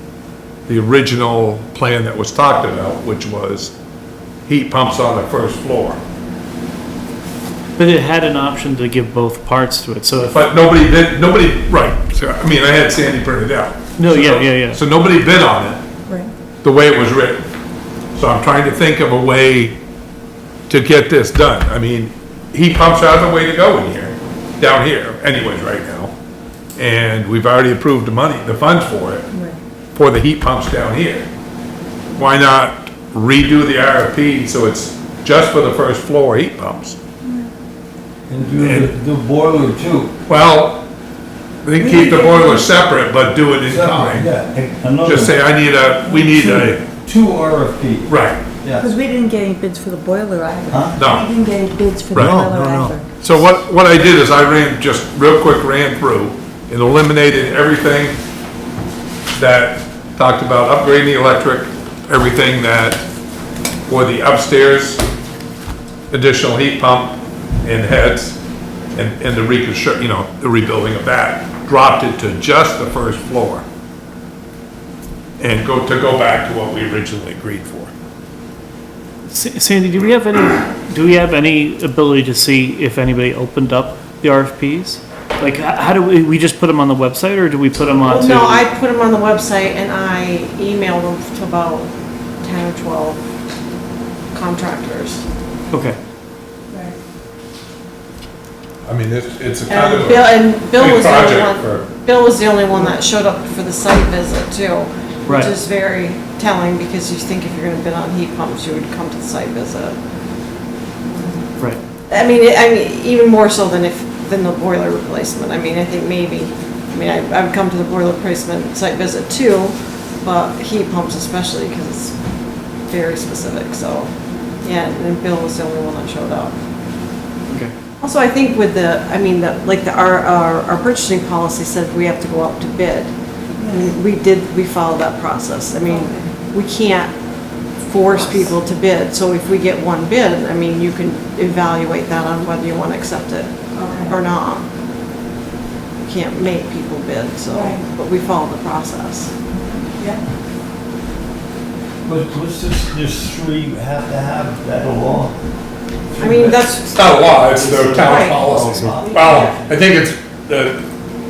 the original plan that was talked about, which was heat pumps on the first floor. But it had an option to give both parts to it, so if, But nobody bid, nobody, right, so, I mean, I had Sandy print it out. No, yeah, yeah, yeah. So nobody bid on it right. the way it was written. So I'm trying to think of a way to get this done. I mean, heat pumps are the way to go in here, down here anyways right now. And we've already approved the money, the funds for it, for the heat pumps down here. Why not redo the RFP so it's just for the first floor heat pumps? And do, the- do boiler too. Well, they keep the boiler separate, but do it in Separate, time. Yeah, and another. Just say, I need a, we need a, Two RFP, right, yeah. Because we didn't get any bids for the boiler either. Huh? no. We didn't get any bids for the Right. boiler either. So what, what I did is I ran, just real quick ran through and eliminated everything that talked about upgrading the electric, everything that, for the upstairs, additional heat pump and heads, and, and the reconstruct, you know, the rebuilding of that, dropped it to just the first floor. And go, to go back to what we originally agreed for. Sa- Sandy, do we have any, do we have any ability to see if anybody opened up the RFPs? Like, h- how do we, we just put them on the website, or do we put them Well, onto? no, I put them on the website and I emailed them to about ten or twelve contractors. Okay, I mean, it's, it's a kind And Um, of. a- Bill, and Bill big was the only project one, Bill was the only one that showed up for the site visit too. Right. Which is very telling because you think if you're gonna bid on heat pumps, you would come to the site visit. right. I mean, it- I mean, even more so than if, than the boiler replacement. I mean, I think maybe, I mean, I, I would come to the boiler replacement site visit too, but heat pumps especially because it's very specific, so, yeah, and Bill was the only one that showed up. Okay. Also, I think with the, I mean, the- like the, our, our our purchasing policy said we have to go out to bid. And we did, we followed that process. I mean, we can't force people to bid. So if we get one bid, I mean, you can evaluate that on whether you want to accept it or not. You Can't make people bid, so, but we followed the process. But what's this, this three have to have that law? I mean, that's, It's not a law, it's the town Right. policy. Well, I think it's the,